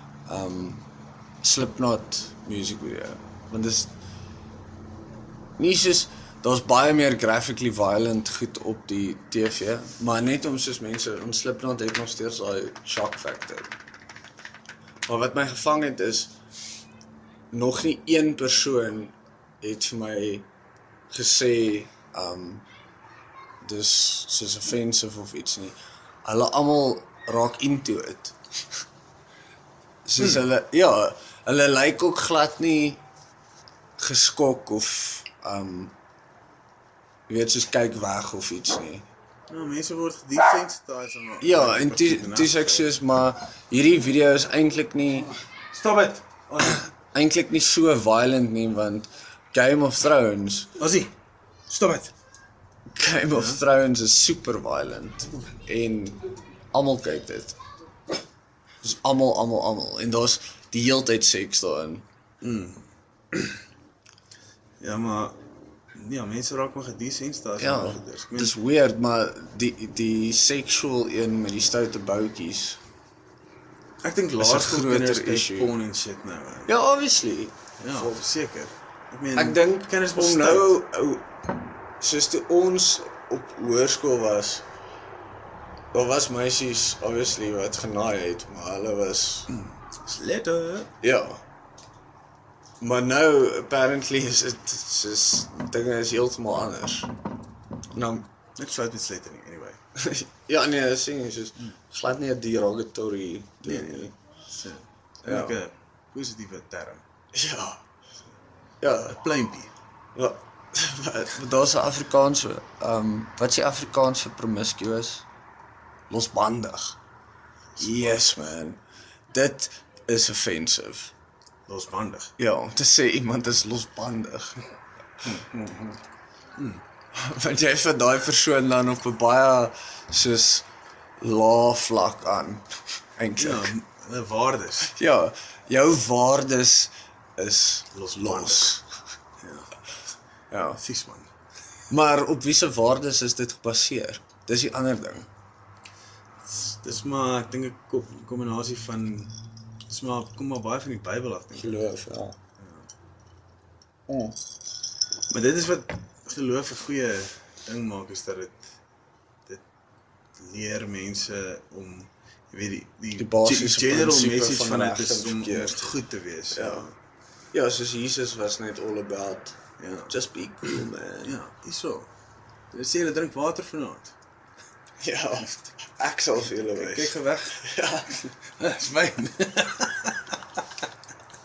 um Slipknot musiekvideo. Want dis nie soos daar's baie meer graphically violent goed op die TV, maar net om soos mense ons Slipknot het nog steeds daai shock factor. Maar wat my gevang het is nog nie een persoon het vir my gesê um dis soos offensive of iets nie. Hulle almal raak into it. Soos hulle ja, hulle lyk ook glad nie geskok of um jy weet soos kyk weg of iets nie. Nou mense word desensitized aan. Ja, en dis dis ek soos maar hierdie video is eintlik nie Stop dit. eintlik nie so violent nie want Game of Thrones Osie. Stop dit. Game of Thrones is super violent en almal kyk dit. Dis almal almal almal en daar's die heeltyd seks daarin. Ja, maar ja, mense raak maar gedesensitized Ja. aan goeders. Ek meen, Dis weird maar die die sexual een met die stoute boutjies. ek dink is 'n laas groter groter issue. issue porn en shit nou. hè. Ja, obviously. Ja, seker. Ek meen Ek dink kinders om bestaan. nou Hmm. ou soos toe ons op hoërskool was daar was meisies obviously wat genaai het, maar hulle was letter. Ja. Maar nou apparently is dit soos dinge is heeltemal anders. En Dan Niks fout met letter nie anyway. ja nee, dit sien jy soos glad nie 'n derogatory Nee, ding nie. So, Ja. ja. 'n positiewe term. Ja. Ja, Pluimpie. wa- wa- daar's 'n Afrikaanse ehm um, wat is die Afrikaanse promiscuous? Losbandig. Yes man. Dit is offensive. Losbandig. Ja, om te sê iemand is losbandig. Want jy vir daai persoon dan op 'n baie soos lae vlak aan Ja, eintlik. hulle waardes. Ja. jou waardes is Losbandig. los. Ja. Ja, Presies man. maar op wiese waardes is dit gebaseer? Dis die ander ding. Dis maar ek dink 'n ko- kombinasie van dis maar kom maar baie van die Bybel af dink. ek. Geloof, ja. Maar dit is wat geloof 'n goeie ding maak is dat dit dit leer mense om jy weet die die, Die basiese ge- general prinsipe message van van dit reg is en om, om verkeerd. goed te wees. Ja. Ja, soos Jesus was net all about Ja. just be cool man. Ja, hyso. Dit sê hulle drink water vanaand. Ja. Ek sal vir julle wys. Kyk geweg. Ja, Dis my.